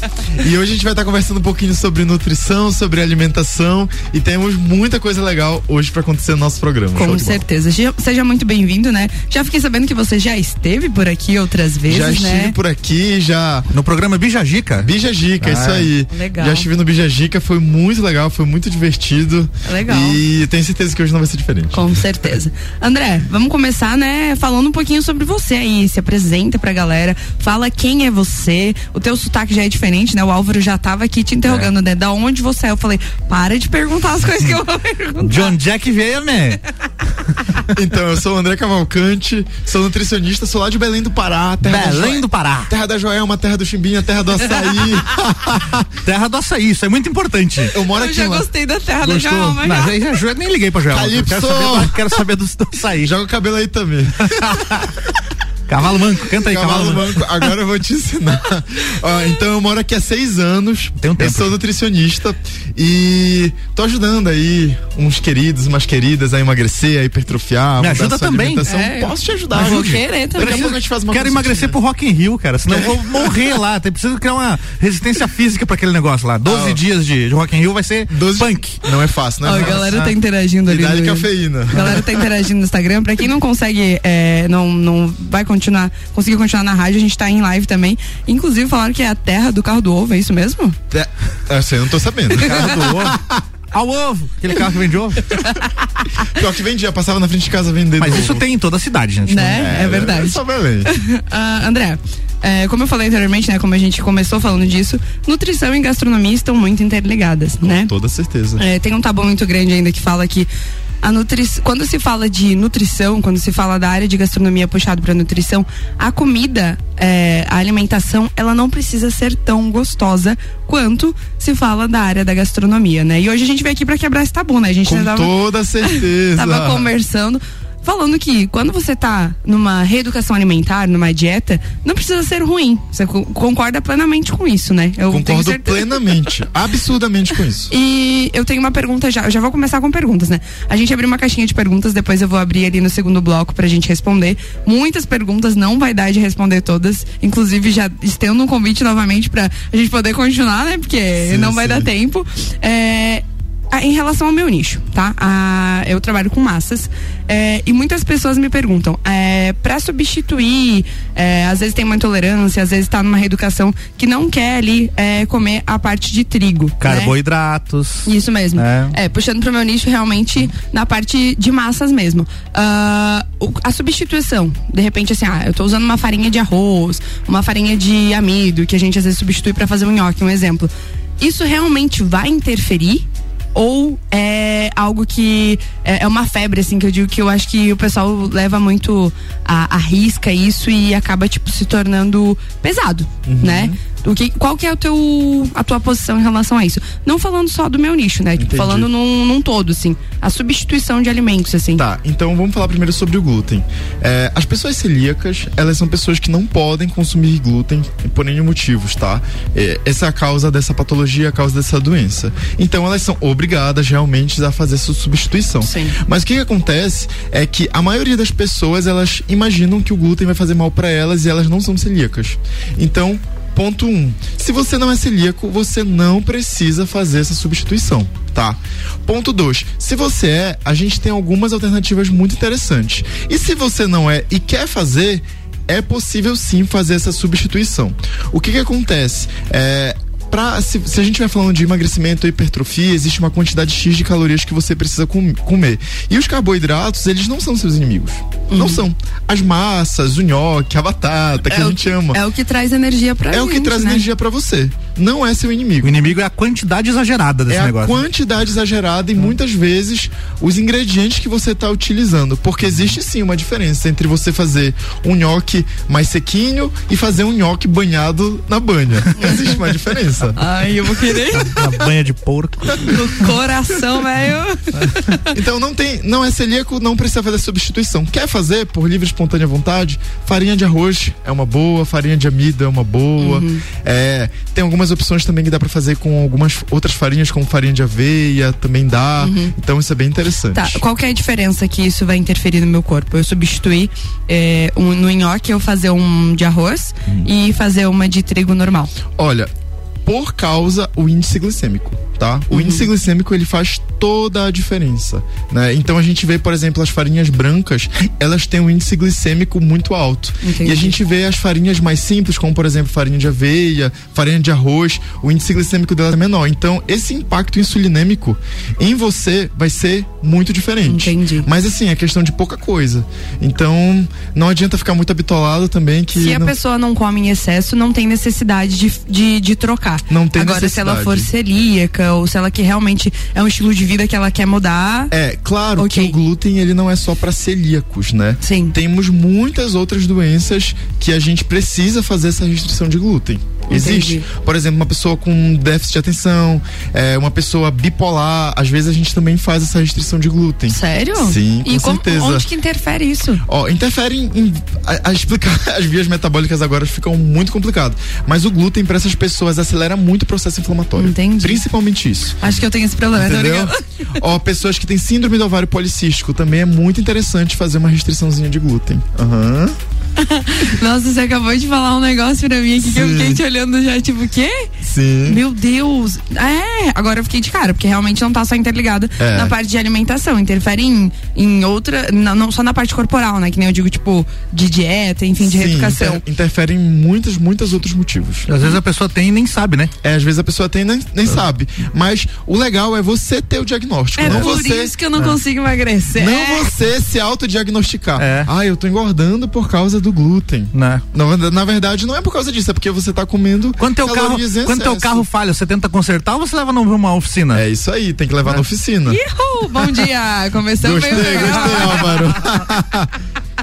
E hoje a gente vai estar conversando um pouquinho sobre nutrição, sobre alimentação e temos muita coisa legal hoje pra acontecer no nosso programa. Com Show de bola. certeza. Já- Seja muito bem-vindo, né? Já fiquei sabendo que você já esteve por aqui outras vezes, Já estive né? por aqui, já No programa Bijajica. Bija Jica, isso Ah, aí. Legal. Já estive no Bija Jica, foi muito legal, foi muito divertido. Legal. E tenho certeza que hoje não vai ser diferente. Com certeza. André, vamos começar, né, falando um pouquinho sobre você aí. Se apresenta pra galera, fala quem é você. O teu sotaque já é diferente, né? O Álvaro já tava aqui te interrogando, né? Da onde você é? Eu falei, para de perguntar as coisas que eu vou perguntar. John Jack veio, né? Então, eu sou o André Cavalcante, sou nutricionista, sou lá de Belém do Pará, terra da Belém Joel- do Pará. Terra da Joelma, terra do Chimbinha, terra do Açaí. Terra do açaí, isso é muito importante. Eu moro Eu aqui já lá. gostei da terra Gostou? é- do João, Não, já, já, já- nem liguei pra Joel. Calypso! Quero saber, quero saber do, do açaí. Joga o cabelo aí também. Cavalo manco, canta aí, cavalo, Cavalo manco. manco, agora eu vou te ensinar. Ó, então eu moro aqui há seis anos. Tem um tempo. Eu sou nutricionista e tô ajudando aí uns queridos, umas queridas a emagrecer, a hipertrofiar. a Me mudar ajuda sua também. alimentação. É, eu- Posso te ajudar, eu vou ajude. querer também. Daqui a pouco a gente faz uma Quero consultinha. emagrecer pro Rock in Rio, cara, senão eu vou morrer lá. Tem, preciso criar uma resistência física pra aquele negócio lá. 12 Ah, ó. dias de, de Rock in Rio vai ser Doze- punk. Não é fácil, né? Ó, a Nossa. galera tá interagindo ali. Idade é no- cafeína. A galera tá interagindo no Instagram. Pra quem não consegue, é, não, não vai continuar, conseguir continuar na rádio, a gente tá em live também. Inclusive falaram que é a terra do carro do ovo, é isso mesmo? É, eu sei, eu não tô sabendo. Carro do ovo. Ao ovo, aquele carro que vende ovo. Pior que vendia, passava na frente de casa vendendo. Mas ovo. isso tem em toda a cidade, gente. Né? É, verdade. Só Belém. Ah, André, é, como eu falei anteriormente, né? Como a gente começou falando disso, nutrição e gastronomia estão muito interligadas, né? Com toda certeza. É, tem um tabu muito grande ainda que fala que a nutri... quando se fala de nutrição, quando se fala da área de gastronomia puxado para nutrição, a comida, é, a alimentação, ela não precisa ser tão gostosa quanto se fala da área da gastronomia, né? E hoje a gente veio aqui para quebrar esse tabu, né? A gente Com ainda tava- toda certeza. tava conversando, falando que quando você tá numa reeducação alimentar, numa dieta, não precisa ser ruim. Você co- concorda plenamente com isso, né? Eu tenho Concordo certeza. plenamente, absurdamente com isso. E eu tenho uma pergunta já. Eu já vou começar com perguntas, né? A gente abriu uma caixinha de perguntas, depois eu vou abrir ali no segundo bloco pra gente responder. Muitas perguntas, não vai dar de responder todas. Inclusive, já estendo um convite novamente pra a gente poder continuar, né? Porque Sim, não vai sim. dar tempo. É, a- Em relação ao meu nicho, tá? A- eu trabalho com massas é, e muitas pessoas me perguntam: é, para substituir, é, às vezes tem uma intolerância, às vezes tá numa reeducação que não quer ali é, comer a parte de trigo. né? Carboidratos. Né? Isso mesmo. É. É, puxando pro meu nicho realmente na parte de massas mesmo. Ah, o- a substituição, de repente, assim, ah, eu tô usando uma farinha de arroz, uma farinha de amido, que a gente às vezes substitui para fazer um nhoque, um exemplo. Isso realmente vai interferir? Ou é algo que é, é uma febre, assim, que eu digo que eu acho que o pessoal leva muito a, a risca isso e acaba, tipo, se tornando pesado, né? O que, qual que é o teu, a tua posição em relação a isso? Não falando só do meu nicho, né? Tipo, Entendi. falando num, num todo, assim. A substituição de alimentos, assim. Tá, então vamos falar primeiro sobre o glúten. É, as pessoas celíacas, elas são pessoas que não podem consumir glúten por nenhum motivo, tá? É, essa é a causa dessa patologia, a causa dessa doença. Então elas são obrigadas realmente a fazer essa substituição. Sim. Mas o que, que acontece é que a maioria das pessoas, elas imaginam que o glúten vai fazer mal pra elas e elas não são celíacas. Então, ponto 1. Um, se você não é celíaco, você não precisa fazer essa substituição, tá? Ponto 2. Se você é, a gente tem algumas alternativas muito interessantes. E se você não é e quer fazer, é possível sim fazer essa substituição. O que que acontece? É, pra, se, se a gente vai falando de emagrecimento ou hipertrofia, existe uma quantidade X de calorias que você precisa com- comer. E os carboidratos, eles não são seus inimigos. Não são. As massas, o nhoque, a batata, que a o gente ama. Uhum. É o que traz energia pra É, gente. o que traz né? energia pra você. Não é seu inimigo. O inimigo é a quantidade exagerada desse é a negócio. né? quantidade exagerada e muitas vezes os ingredientes que você está utilizando. Porque existe sim uma diferença entre você fazer um nhoque mais sequinho e fazer um nhoque banhado na banha. Existe uma diferença. Ai, eu vou querer A banha de porco. no coração, velho. Então não tem, não é celíaco, não precisa fazer substituição. Quer fazer por livre e espontânea vontade? Farinha de arroz é uma boa, farinha de amido é uma boa. É, tem algumas opções também que dá pra fazer com algumas outras farinhas, como farinha de aveia, também dá. Então isso é bem interessante. Tá, qual que é a diferença que isso vai interferir no meu corpo? Eu substituir é, um, no nhoque eu fazer um de arroz Hum. e fazer uma de trigo normal. Olha, por causa o índice glicêmico, tá? Uhum. O índice glicêmico ele faz toda a diferença, né? Então a gente vê, por exemplo, as farinhas brancas, elas têm um índice glicêmico muito alto. Entendi. E a gente vê as farinhas mais simples, como por exemplo, farinha de aveia, farinha de arroz, o índice glicêmico delas é menor. Então, esse impacto insulinêmico em você vai ser muito diferente. Entendi. Mas assim, é questão de pouca coisa. Então, não adianta ficar muito habitolado também que Se a não- pessoa não come em excesso, não tem necessidade de, de, de trocar. Não tem Agora, se ela necessidade. for celíaca ou se ela que realmente é um estilo de vida que ela quer mudar. É, claro Ok. que o glúten ele não é só para celíacos, né? Sim. Temos muitas outras doenças que a gente precisa fazer essa restrição de glúten. Existe. Por exemplo, uma pessoa com déficit de atenção, é, uma pessoa bipolar, às vezes a gente também faz essa restrição de glúten. Sério? Sim, com e como- certeza. onde que interfere isso? Ó, interfere em, em- a, a explicar as vias metabólicas agora ficam muito complicado, mas o glúten para essas pessoas acelera muito o processo inflamatório. Entendi. Principalmente isso. Acho que eu tenho esse problema, tô Entendeu? brincando. Ó, pessoas que têm síndrome do ovário policístico também é muito interessante fazer uma restriçãozinha de glúten. Aham. Nossa, você acabou de falar um negócio pra mim aqui que eu Sim. fiquei te olhando já, tipo, o quê? Sim. Meu Deus! É, agora eu fiquei de cara, porque realmente não tá só interligado É. na parte de alimentação, interfere em, em outra, na- não só na parte corporal, né? Que nem eu digo, tipo, de dieta, enfim, de Sim, reeducação. inter- interfere em muitos, muitos outros motivos. Às vezes a pessoa tem e nem sabe, né? É, às vezes a pessoa tem e nem, nem sabe. Mas o legal é você ter o diagnóstico. É não por você. isso É. que eu não consigo emagrecer. Não você se autodiagnosticar. É. Ah, eu tô engordando por causa do glúten. Né? Na, na verdade, não é por causa disso, é porque você tá comendo. Quando teu carro, calorias em quando teu excesso. carro falha, você tenta consertar ou você leva numa oficina? É isso aí, tem que levar na oficina. Uhul, É. bom dia! Começamos Gostei, bem o programa. gostei, Álvaro.